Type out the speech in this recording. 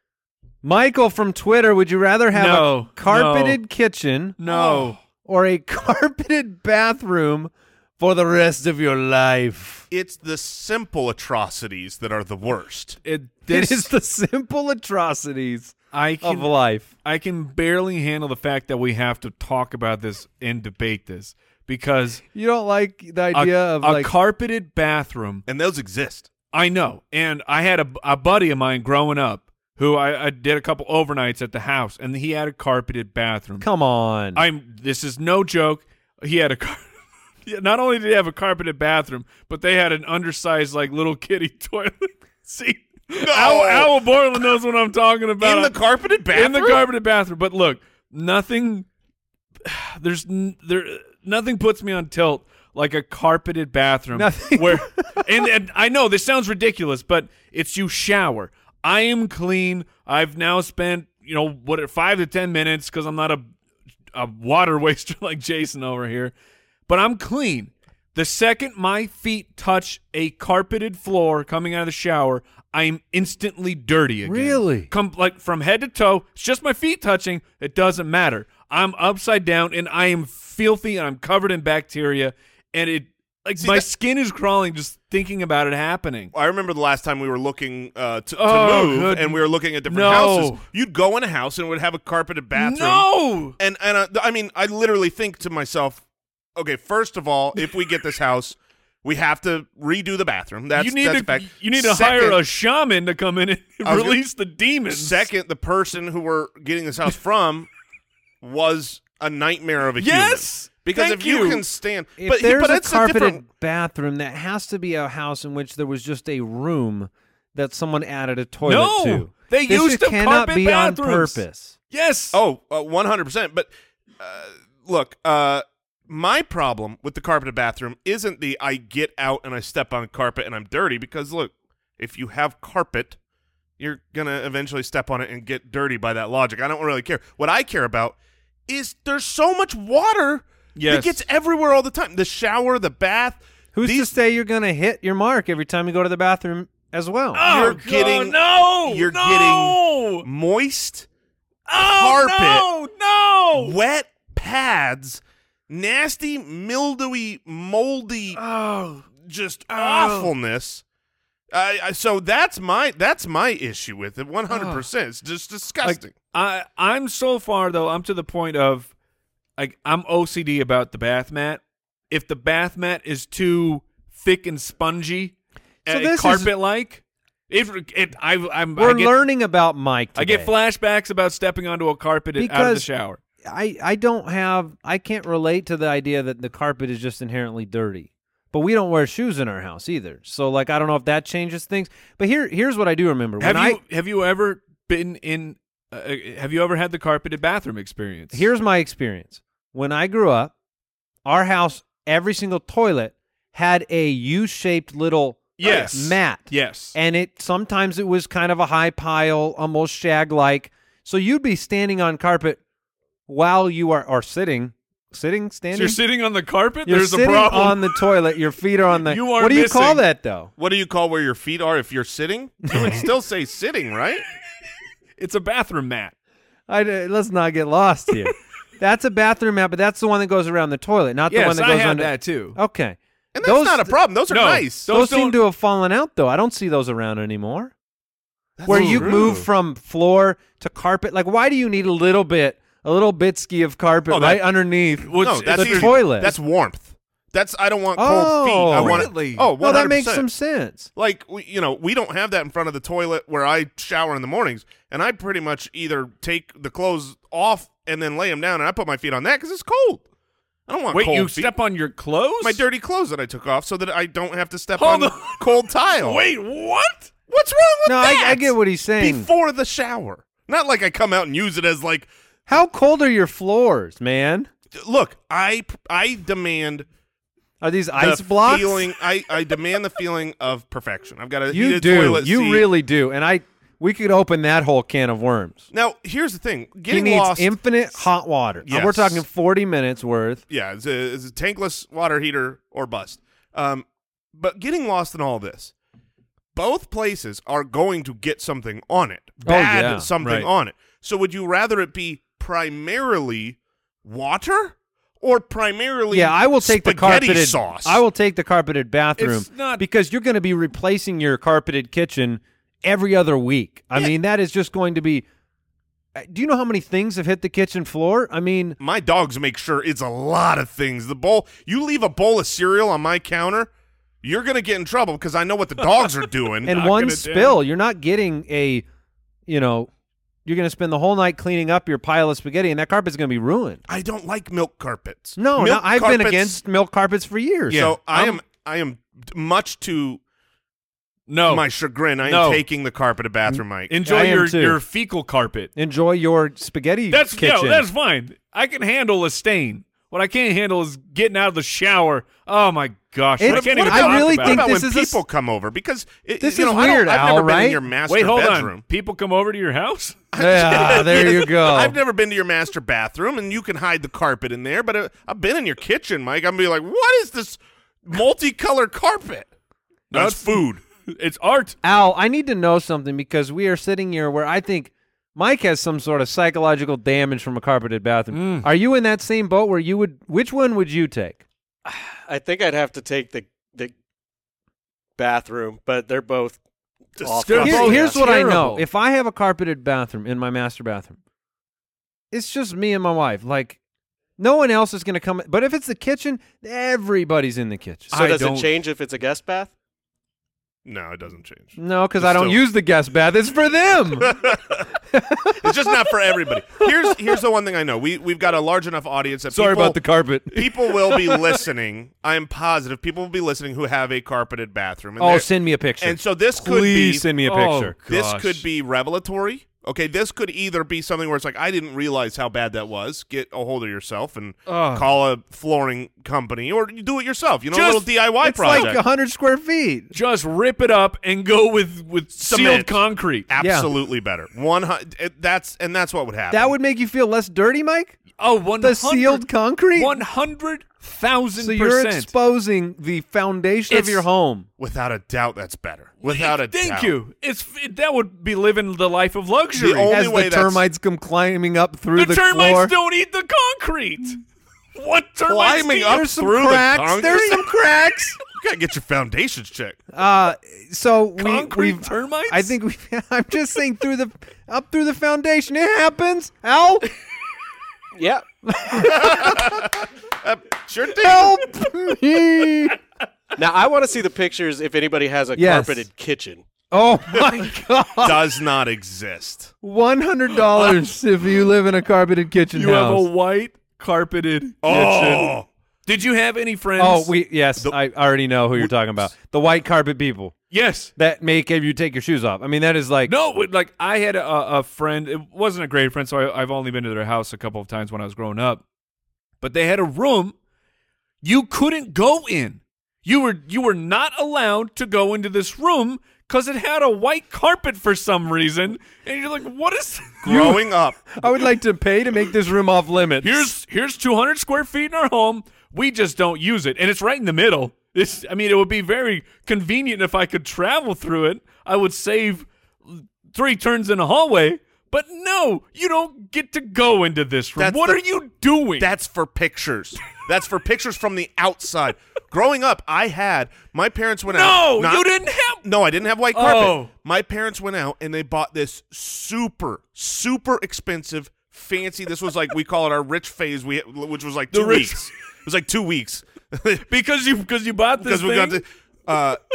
Michael from Twitter, would you rather have No, a carpeted kitchen no. or a carpeted bathroom for the rest of your life? It's the simple atrocities that are the worst. It It this is the simple atrocities I of can life. I can barely handle the fact that we have to talk about this and debate this because You don't like the a, idea of a like carpeted bathroom And those exist. I know. And I had a, a buddy of mine growing up who I, I did a couple overnights at the house, and he had a carpeted bathroom. come on. I'm. This is no joke. He had a car. Yeah, Not only did he have a carpeted bathroom, but they had an undersized, like little kitty toilet seat. Owl, Owl Borland knows what I'm talking about. In the carpeted bathroom. In the carpeted bathroom. But look, nothing. There's n- there nothing puts me on tilt like a carpeted bathroom. Nothing. Where and, and I know this sounds ridiculous, but it's you shower. I am clean. I've now spent you know what five to ten minutes because I'm not a a water waster like Jason over here, but I'm clean. The second my feet touch a carpeted floor coming out of the shower, I'm instantly dirty again. Really? Come like from head to toe, it's just my feet touching, it doesn't matter. I'm upside down and I am filthy and I'm covered in bacteria and it like my that- skin is crawling just thinking about it happening. I remember the last time we were looking uh, to, to Oh, move, good. and we were looking at different No. houses. You'd go in a house and it would have a carpeted bathroom. No. and and uh, I mean, I literally think to myself, okay, first of all, if we get this house, we have to redo the bathroom. That's you need that's to a fact. you need to Second- hire a shaman to come in and I was gonna- release the demons. Second, the person who we're getting this house from was a nightmare of a Yes! human. Because Thank if you, you. can stand, if but there's but a it's carpeted different, bathroom, that has to be a house in which there was just a room that someone added a toilet No! to. They This used just to cannot carpet be on bathrooms. purpose. Yes. Oh, uh, 100%. But uh, look, uh, my problem with the carpeted bathroom isn't the I get out and I step on carpet and I'm dirty because, look, if you have carpet, you're going to eventually step on it and get dirty by that logic. I don't really care. What I care about is there's so much water that Yes. gets everywhere all the time the shower, the bath. Who's to these, say you're going to hit your mark every time you go to the bathroom as well? Oh, you're God, getting- no. you're no! getting moist, Oh, carpet. No, no. wet pads, nasty, mildewy, moldy. Oh, just awfulness. I, I so that's my that's my issue with it. One hundred percent, it's just disgusting. like, I I'm so far though. I'm to the point of like I'm OCD about the bath mat. If the bath mat is too thick and spongy, So and this is- carpet like, if it I I'm I We're get, learning about Mike I get today. flashbacks about stepping onto a carpet out of the Because shower. I I don't have I can't relate to the idea that the carpet is just inherently dirty. But we don't wear shoes in our house either. So like I don't know if that changes things. But here here's what I do remember. Have when you I have you ever been in? Uh, have you ever had the carpeted bathroom experience? here's my experience. When I grew up, our house every single toilet had a U-shaped little yes, mat. Yes, and it sometimes it was kind of a high pile, almost shag like. So you'd be standing on carpet while you are or sitting, sitting, standing. so you're sitting on the carpet. You're There's sitting a problem. on the toilet. Your feet are on the. You are what do you call missing- that though? What do you call where your feet are if you're sitting? You would still say sitting, right? it's a bathroom mat. I, uh, let's not get lost here. that's a bathroom mat, but that's the one that goes around the toilet, not the yes, one that I goes had under. that too. Okay, And that's Those- not a problem. Those are No. nice. Those those, don't- seem to have fallen out though. I don't see those around anymore. Where you true. move from floor to carpet, like why do you need a little bit, a little bitski of carpet Oh, that- right underneath? no, that's the easy. toilet. That's warmth. That's I don't want cold Oh. feet. I want Really? Oh, 100%. Well, that makes some sense. like we, you know we don't have that in front of the toilet where I shower in the mornings, and I pretty much either take the clothes off and then lay them down, and I put my feet on that because it's cold. I Oh, don't want Wait, cold you feet. step on your clothes? my dirty clothes that I took off so that I don't have to step Hold on on. cold tile. Wait, what? what's wrong with No, that? I, I get what he's saying. Before the shower, not like I come out and use it as like How cold are your floors, man? look. I I demand Are these the ice blocks? Feeling I, I demand the feeling of perfection. I've got to you heated do. toilet You seat. really do. And I, we could open that whole can of worms. now. Here's the thing: He getting needs lost. infinite hot water. And We're Yes. talking forty minutes worth. yeah, it's a, it's a tankless water heater or bust. Um, but getting lost in all this, both places are going to get something on it, bad Oh, yeah, something right. on it. So would you rather it be primarily water or primarily? Yeah, I will take the spaghetti carpeted sauce. I will take the carpeted bathroom It's not- because you're going to be replacing your carpeted kitchen every other week. I mean, that is just going to be. Uh, Do you know how many things have hit the kitchen floor? I mean, My dogs make sure it's a lot of things. The bowl, you leave a bowl of cereal on my counter, you're going to get in trouble because I know what the dogs are doing. and knocking one it spill, you're not getting a, you know, you're going to spend the whole night cleaning up your pile of spaghetti, and that carpet's going to be ruined. I don't like milk carpets. No, no Milk I've been carpets- against milk carpets for years. Um, So I I'm- am I am much to No. my chagrin. I am Oh. No. taking the carpeted bathroom mic. Enjoy I am your too. your fecal carpet. enjoy your spaghetti. That's kitchen. no, that's fine. I can handle a stain. What I can't handle is getting out of the shower. Oh my gosh! I It's- can't what even I talk really about think it. How about this when is a s- people come over because it, This you is know, I don't- weird, I've Al, never been right? in your master Wait, hold bedroom. on. People come over to your house. Yeah, there you go. I've never been to your master bathroom, and you can hide the carpet in there. But uh, I've been in your kitchen, Mike. I'm gonna be like, what is this multicolored carpet? No, That's it's- food. It's art. Al, I need to know something because we are sitting here where I think Mike has some sort of psychological damage from a carpeted Mm. bathroom. Are you in that same boat where you would? Which one would you take? I think I'd have to take the the bathroom, but they're both awful. They're Here- Oh, both here's what I know. terrible. If I have a carpeted bathroom in my master bathroom, it's just me and my wife. Like no one else is going to come. But if it's the kitchen, everybody's in the kitchen. So I does don't- it change if it's a guest bath? No, it doesn't change. No, because I It's don't still- use the guest bath. It's for them. It's just not for everybody. Here's here's the one thing I know. We we've got a large enough audience that Sorry people- about the carpet. people will be listening. I am positive people will be listening who have a carpeted bathroom. And Oh, they're- send me a picture. And so this could Please be send me a Oh, picture. this gosh. could be revelatory. Okay, this could either be something where it's like I didn't realize how bad that was. Get a hold of yourself and Ugh. call a flooring company or you do it yourself. You know, Just- a little DIY it's like project. like hundred square feet. Just rip it up and go with with sealed Cement. concrete. Absolutely better. One hundred. That's and that's what would happen. That would make you feel less dirty, Mike. Oh, one The sealed concrete. One hundred thousand So you're percent. exposing the foundation of It's- your home. without a doubt. That's better. Without a Thank doubt. you. It's it, that would be living the life of luxury. only As way the that's- termites come climbing up through the, the, termites floor. don't eat the concrete. What termites Climbing do up you- There's some through the cracks. There's concrete? some cracks. You gotta get your foundations checked. Uh, so we, Concrete we've termites? I think we. I'm just saying through the up through the foundation. It happens. Help! Yeah. Sure did. Help me! Now I want to see the pictures if anybody has a Yes. carpeted kitchen. Oh my god! does not exist. One hundred dollars if you live in a carpeted kitchen You have house. a white carpeted kitchen. Oh, Did you have any friends? oh, we yes, The- I already know who you're talking about. The white carpet people yes. that make you take your shoes off. I mean, that is like No, it- like I had a, a friend. It wasn't a great friend, so I, I've only been to their house a couple of times when I was growing up. But they had a room you couldn't go in. You were you were not allowed to go into this room because it had a white carpet for some reason, and you're like, what is? growing up, I would like to pay to make this room off limits. here's here's 200 square feet in our home. We just don't use it, and it's right in the middle. It's, I mean, it would be very convenient if I could travel through it. I would save three turns in a hallway. But no, you don't get to go into this room. That's what the- are you doing? that's for pictures. That's for pictures from the outside. Growing up, I had my parents went out. no, not- you didn't have. No, I didn't have white carpet. Oh. My parents went out and they bought this super, super expensive, fancy. This was like we call it our rich phase. We which was like The two rich- weeks. It was like two weeks Because you because you bought this because we got thing? to uh,